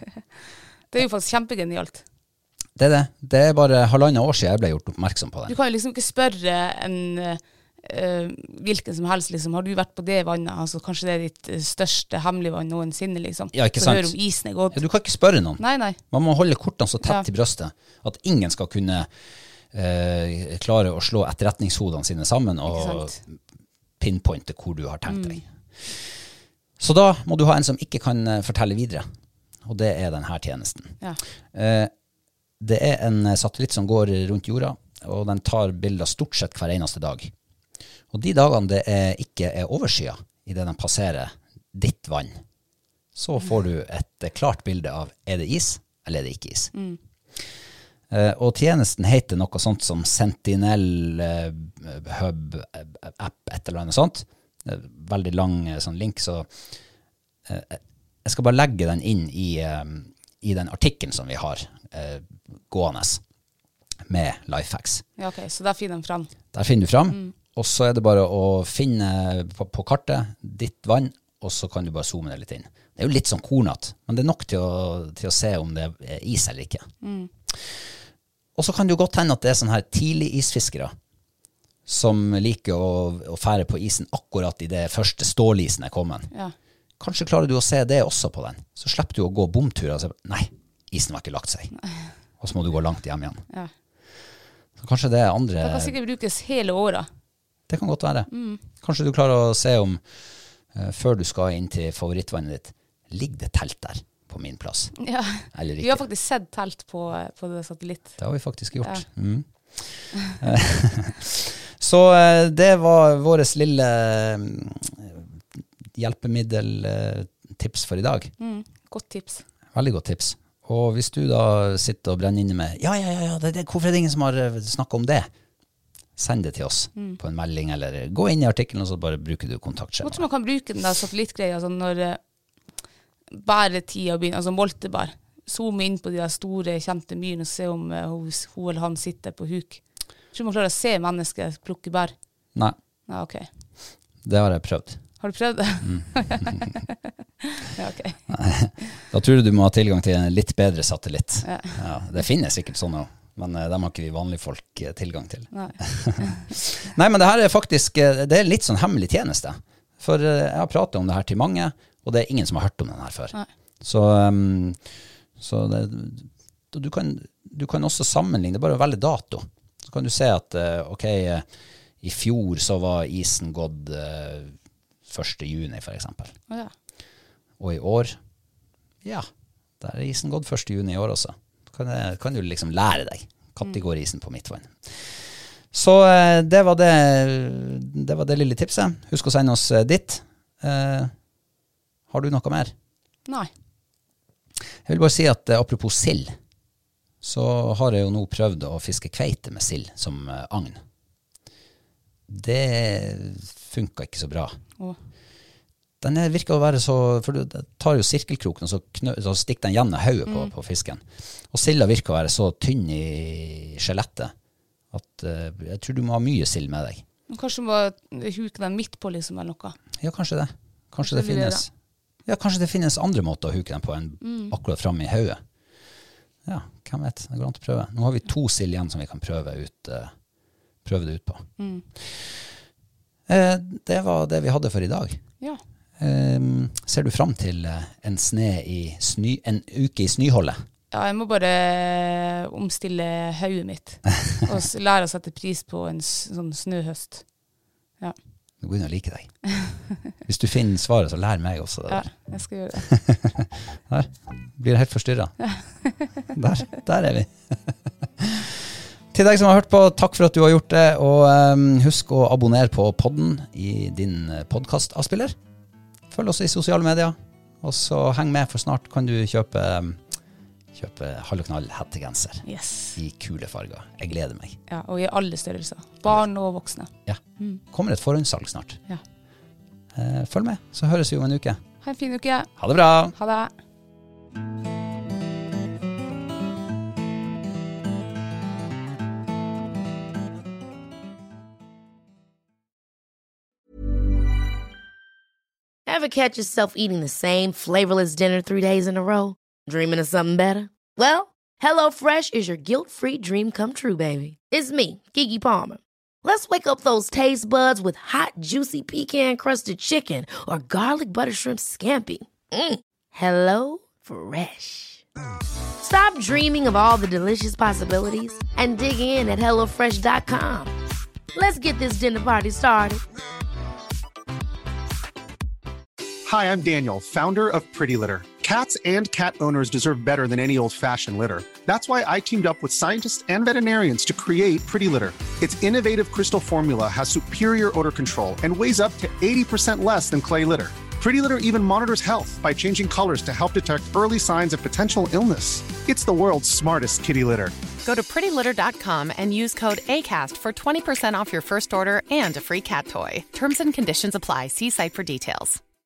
Det er jo faktisk kjempegenialt. Det er det. Det er bare halvannet år siden jeg ble gjort oppmerksom på det. Du kan jo liksom ikke spørre en eh, hvilken som helst, liksom. Har du vært på det vannet? Altså, kanskje det er ditt eh, største hemmelige vann noensinne, liksom. Ja, ikke sant? om isen er gått. Ja, du kan ikke spørre noen. Nei, nei. Man må holde kortene så tett Ja. til brøstet at ingen skal kunne eh, klare å slå etterretningshodene sine sammen og? Mm. pinpointe hvor du har tenkt deg. Så da må du ha en som ikke kan fortelle videre, og det er denne tjenesten. Ja. Eh, det er en eh, satellitt som går rundt jorda, og den tar bilder stort sett hver eneste dag. Og de dagene det er, ikke er overskya, idet den passerer ditt vann, så får du et eh, klart bilde av er det is, eller er det ikke is. Eh, og tjenesten heter noe sånt som Sentinel uh, Hub uh, App, et eller annet sånt. Veldig lang sånn link, så jeg skal bare legge den inn i, i den artikkelen som vi har gående med Lifehacks. ja, ok. Så der finner de fram. Der finner du fram, og så er det bare å finne på, på kartet ditt vann, og så kan du bare zoome det litt inn. Det er jo litt sånn kornete, men det er nok til å, til å se om det er is eller ikke. Og så kan det jo godt hende at det er sånne her tidlig isfiskere som liker å, å fære på isen akkurat i det første stålisen er kommet. Ja. Kanskje klarer du å se det også på den. Så slipper du å gå bomturer og se Nei, isen har ikke lagt seg. Og så må du gå langt hjem igjen. Ja. Så kanskje det er andre Det kan sikkert brukes hele året. Det kan godt være. Kanskje du klarer å se om, uh, før du skal inn til favorittvannet ditt, ligger det telt der på min plass? Ja. Eller Vi har faktisk sett telt på, på det satellitt. Det har vi faktisk gjort. Mm. Så uh, det var vårt lille eh, hjelpemiddeltips for i dag. Mm. Godt tips. Veldig godt tips. Og hvis du da sitter og brenner inne med Ja, ja, ja, ja det, det, hvorfor er det ingen som har snakka om det? Send det til oss på en melding, eller gå inn i artikkelen og så bare bruker du Jeg kontaktskjema. tror man kan bruke den der satellittgreia sånn når uh, bæretida begynner, altså moltebær. Zoome inn på de der store, kjente myrene og se om eh, hun, hun eller han sitter på huk. Jeg tror man klarer å se mennesket plukke bær. Nei, Ja, ok. det har jeg prøvd. Har du prøvd det? Mm. ja, ok. Da tror du du må ha tilgang til en litt bedre satellitt. Ja. Ja, det finnes sikkert sånne òg, men eh, dem har ikke vi vanlige folk eh, tilgang til. Nei. Nei, men det her er faktisk eh, Det er litt sånn hemmelig tjeneste. For jeg har pratet om det her til mange, og det er ingen som har hørt om den her før. Nei. Så, um, så det, du, kan, du kan også sammenligne, det er bare å velge dato. Så kan du se at ok, i fjor så var isen gått eh, 1. juni, for eksempel. Ja. Og i år, ja, der er isen gått 1. juni i år også. Kan, kan du liksom lære deg. Når går isen på mitt vann? Så eh, det var det, det var det lille tipset. Husk å sende oss eh, ditt. Eh, har du noe mer? Nei. Jeg vil bare si at eh, apropos sild, så har jeg jo nå prøvd å fiske kveite med sild som agn. Det funka ikke så bra. Å. Den er- virker å være så For du tar jo sirkelkroken, og så, knø, så stikker den gjennom hodet på, på fisken. Og silda virker å være så tynn i skjelettet at uh, jeg tror du må ha mye sild med deg. Men Kanskje du må huke den midt på, liksom, eller noe. Ja, kanskje det. Kanskje det det finnes det Ja, kanskje det finnes andre måter å huke den på enn Mm. akkurat framme i hodet. Ja, hvem vet. Det går an å prøve. Nå har vi to sild igjen som vi kan prøve, ut, uh, prøve det ut på. Mm. Eh, det var det vi hadde for i dag. Ja. Eh, ser du fram til eh, en, sne i snø, en uke i snøholdet? ja, jeg må bare omstille hodet mitt. Og lære å sette pris på en sånn snøhøst. Ja. Nå begynner å like deg. Hvis du finner svaret, så lær meg også det ja, jeg skal gjøre det. Der blir jeg helt forstyrra. Der, der er vi. Til deg som har hørt på, takk for at du har gjort det. Og um, husk å abonnere på podden i din podkastavspiller. Følg oss i sosiale medier. Og så heng med, for snart kan du kjøpe, um, kjøpe Hall og knall hettegenser Yes. i kule farger. Jeg gleder meg. Ja, og i alle størrelser. Barn og voksne. Ja. Kommer et forhåndssalg snart. Ja. Eh, følg med, så høres vi om en uke. Ha en fin uke. Ha det bra! Ha det. Ever catch yourself eating the same flavorless dinner three days in a row? Dreaming of something better? Well, HelloFresh is your guilt free dream come true, baby. It's me, Kiki Palmer. Let's wake up those taste buds with hot, juicy pecan crusted chicken or garlic butter shrimp scampi. Mm. Hello Fresh. Stop dreaming of all the delicious possibilities and dig in at HelloFresh.com. Let's get this dinner party started. Hi, I'm Daniel, founder of Pretty Litter. Cats and cat owners deserve better than any old fashioned litter. That's why I teamed up with scientists and veterinarians to create Pretty Litter. Its innovative crystal formula has superior odor control and weighs up to 80% less than clay litter. Pretty Litter even monitors health by changing colors to help detect early signs of potential illness. It's the world's smartest kitty litter. Go to prettylitter.com and use code ACAST for 20% off your first order and a free cat toy. Terms and conditions apply. See site for details.